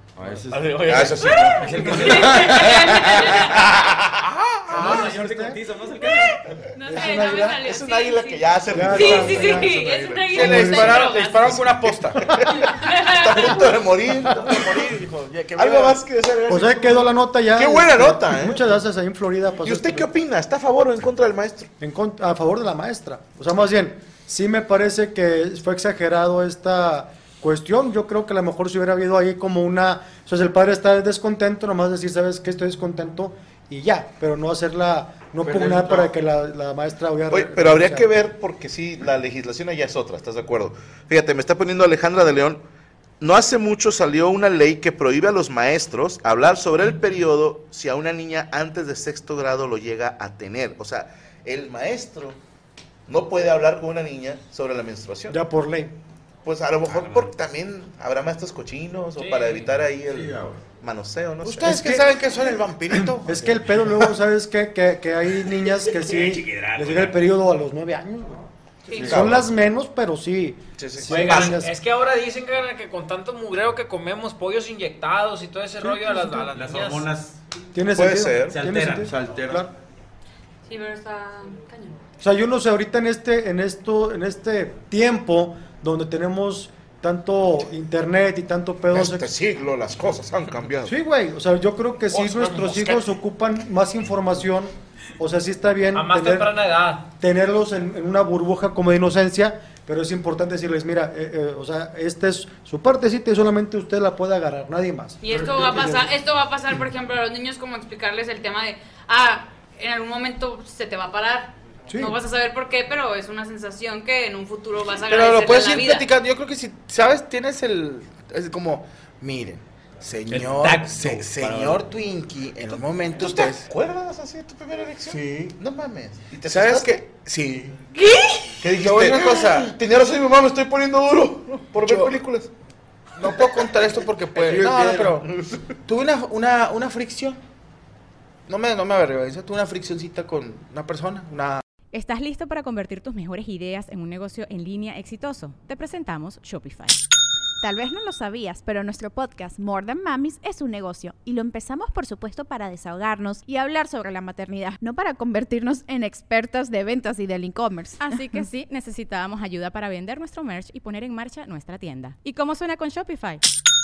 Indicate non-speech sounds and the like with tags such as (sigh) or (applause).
A veces. Eh, Ah, eso sí. no. Ah, No, señor, te cotiza, no se alcanza. No Es sé, un no me águila- salió. Es un Sí, águila sí. que ya se Ya, Sí, retiró. sí, sí, es un águila. Se le que dispararon, le está en dispararon con una (laughs) posta. Está a punto de morir. Algo más que desear. ¿eh? O sea, quedó la nota ya. Qué buena Este, nota, ¿eh? Muchas gracias ahí en Florida. ¿Y pasó usted esto. qué opina? ¿Está a favor o en contra del maestro? En cont- a favor de la maestra. O sea, más bien, sí me parece que fue exagerado esta cuestión. Yo creo que a lo mejor si hubiera habido ahí como una... O sea, si el padre está descontento, nomás decir, ¿sabes qué? Estoy descontento y ya. Pero no hacerla... No Pero pugnar eso- para que la, la maestra hubiera... Oye, pero habría que ver porque sí, la legislación allá es otra, ¿estás de acuerdo? Fíjate, me está poniendo Alejandra de León. No hace mucho salió una ley que prohíbe a los maestros hablar sobre el periodo si a una niña antes de sexto grado lo llega a tener. O sea, el maestro no puede hablar con una niña sobre la menstruación. Ya por ley. Pues a lo mejor porque también habrá maestros cochinos o para evitar ahí el manoseo, ¿no? sé. ¿Ustedes que saben que son el vampirito? Es que el pedo luego, ¿sabes qué? Que, que hay niñas que sí les llega el periodo a los nueve años. güey. Sí. Son las menos, pero sí. Sí, sí. sí Oigan, niñas. es que ahora dicen carnal, que con tanto mugreo que comemos, pollos inyectados y todo ese rollo a las, a las Las niñas- hormonas. Tiene Puede sentido, ser. Se tiene alteran, sentido, se alteran. claro. Sí, pero está cañón. O sea, yo no sé, ahorita en este, en esto, en este tiempo donde tenemos tanto internet y tanto pedo. este siglo las cosas han cambiado. Sí, güey. O sea, yo creo que sí Oscar nuestros Mosquete. hijos ocupan más información. O sea, sí está bien a más tener- temprana edad. tenerlos en, en una burbuja como de inocencia, Pero es importante decirles, mira, eh, eh, o sea, esta es su partecita y solamente usted la puede agarrar, nadie más. Y esto va a pasar, esto va a pasar, por ejemplo, a los niños como explicarles el tema de, ah, en algún momento se te va a parar. Sí. No vas a saber por qué, pero es una sensación que en un futuro vas a agradecer Pero lo puedes en la ir vida. platicando. Yo creo que si, ¿sabes? Tienes el. Es como, miren, señor. El tacto se- para- señor Twinkie, en un momento ¿Tú te ustedes. acuerdas así de tu primera elección? Sí. No mames. ¿Y te ¿Sabes asustaste? qué? Sí. ¿Qué? ¿Qué dijiste? Yo, una cosa. Tenía razón mi mamá, me estoy poniendo duro por ver Yo- películas. No puedo contar esto (laughs) porque puede. Yo No, no, quiero. pero. Tuve una, una, una fricción. No me, no me avergüenza. Tuve una friccioncita con una persona. Una. ¿Estás listo para convertir tus mejores ideas en un negocio en línea exitoso? Te presentamos Shopify. Tal vez no lo sabías, pero nuestro podcast More Than Mamis es un negocio y lo empezamos por supuesto para desahogarnos y hablar sobre la maternidad, no para convertirnos en expertas de ventas y del e-commerce. Así que sí, necesitábamos ayuda para vender nuestro merch y poner en marcha nuestra tienda. ¿Y cómo suena con Shopify? (laughs)